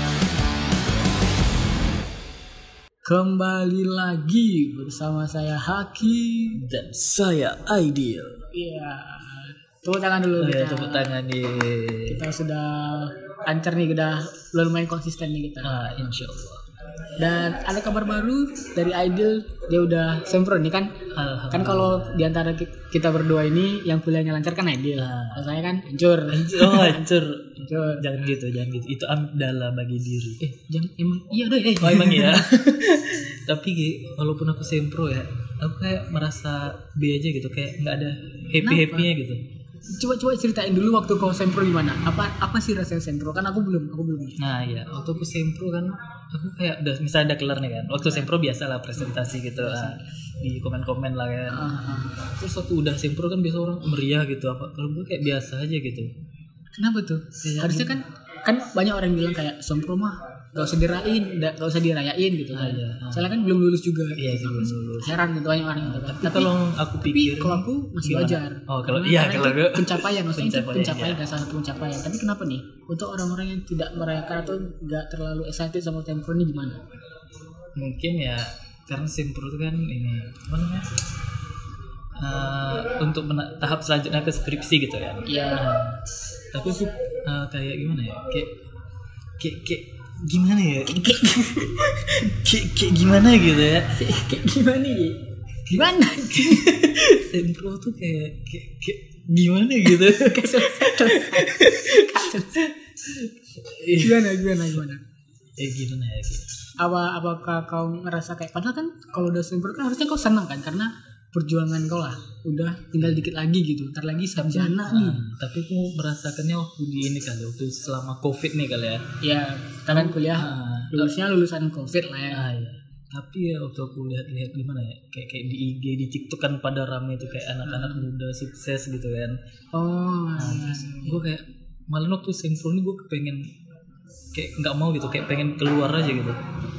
Kembali lagi bersama saya Haki Dan saya Ideal. Iya Tepuk tangan dulu Ya, kita. tepuk tangan ye. Kita sudah lancar nih Udah lumayan konsisten nih kita Ah, insya Allah. Dan ada kabar baru dari Ideal Dia udah sempro nih kan Alhamdulillah. Kan kalau diantara kita berdua ini Yang kuliahnya lancar kan Ideal Ah. Kalau saya kan hancur Oh, hancur. Hancur Jangan gitu, jangan gitu. Itu amdala bagi diri. Eh jangan emang iya doi eh. Oh emang iya. Tapi Gi, walaupun aku sempro ya, aku kayak merasa B aja gitu, kayak nggak ada happy happynya gitu. Coba coba ceritain dulu waktu kau sempro gimana? Apa apa sih rasanya sempro? Kan aku belum, aku belum. Nah ya, waktu aku sempro kan, aku kayak udah misalnya ada kelar nih kan. Waktu sempro biasa lah presentasi gitu, lah, di komen-komen lah kan. Ah, ah. Terus waktu udah sempro kan biasa orang meriah gitu apa. Kalau gue kayak biasa aja gitu. Kenapa tuh? Iya, Harusnya kan kan banyak orang bilang kayak sempro mah gak usah dirayain, da- gak usah dirayain gitu kan. iya, Soalnya kan belum lulus juga. Iya gitu lulus. Heran gitu banyak orang gitu kan. Tapi kalau aku tapi pikir, kalau aku masih Gimana? wajar. Oh, kalau- Karena- iya, karena kalau itu gue- pencapaian maksudnya itu Pencapaian, iya. pencapaian gak salah satu pencapaian. Tapi kenapa nih? Untuk orang-orang yang tidak merayakan atau gak terlalu excited sama sempro ini gimana? mungkin ya karena simpro itu kan ini apa namanya? Eh, untuk mena- tahap selanjutnya ke skripsi gitu ya. Iya. tapi aku uh, kayak gimana ya kayak kayak kayak gimana ya kayak kayak, kayak gimana gitu ya Kayak gimana nih? Gimana? sempro tuh kayak kayak, kayak gimana gitu Iya. gimana gimana gimana? ya gimana ya kayak, apa apakah kau ngerasa kayak padahal kan kalau udah sempurna kan harusnya kau senang kan karena perjuangan kau lah udah tinggal dikit lagi gitu ntar lagi sarjana nih ah, tapi aku merasakannya waktu di ini kali waktu selama covid nih kali ya ya kita kan kuliah Ah, lulusnya lulusan covid lah ya ah, ya. tapi ya waktu aku lihat-lihat gimana ya kayak kayak di IG di TikTok kan pada rame tuh kayak anak-anak muda sukses gitu kan oh gue kayak malah waktu sempro ini gue pengen kayak nggak mau gitu kayak pengen keluar aja gitu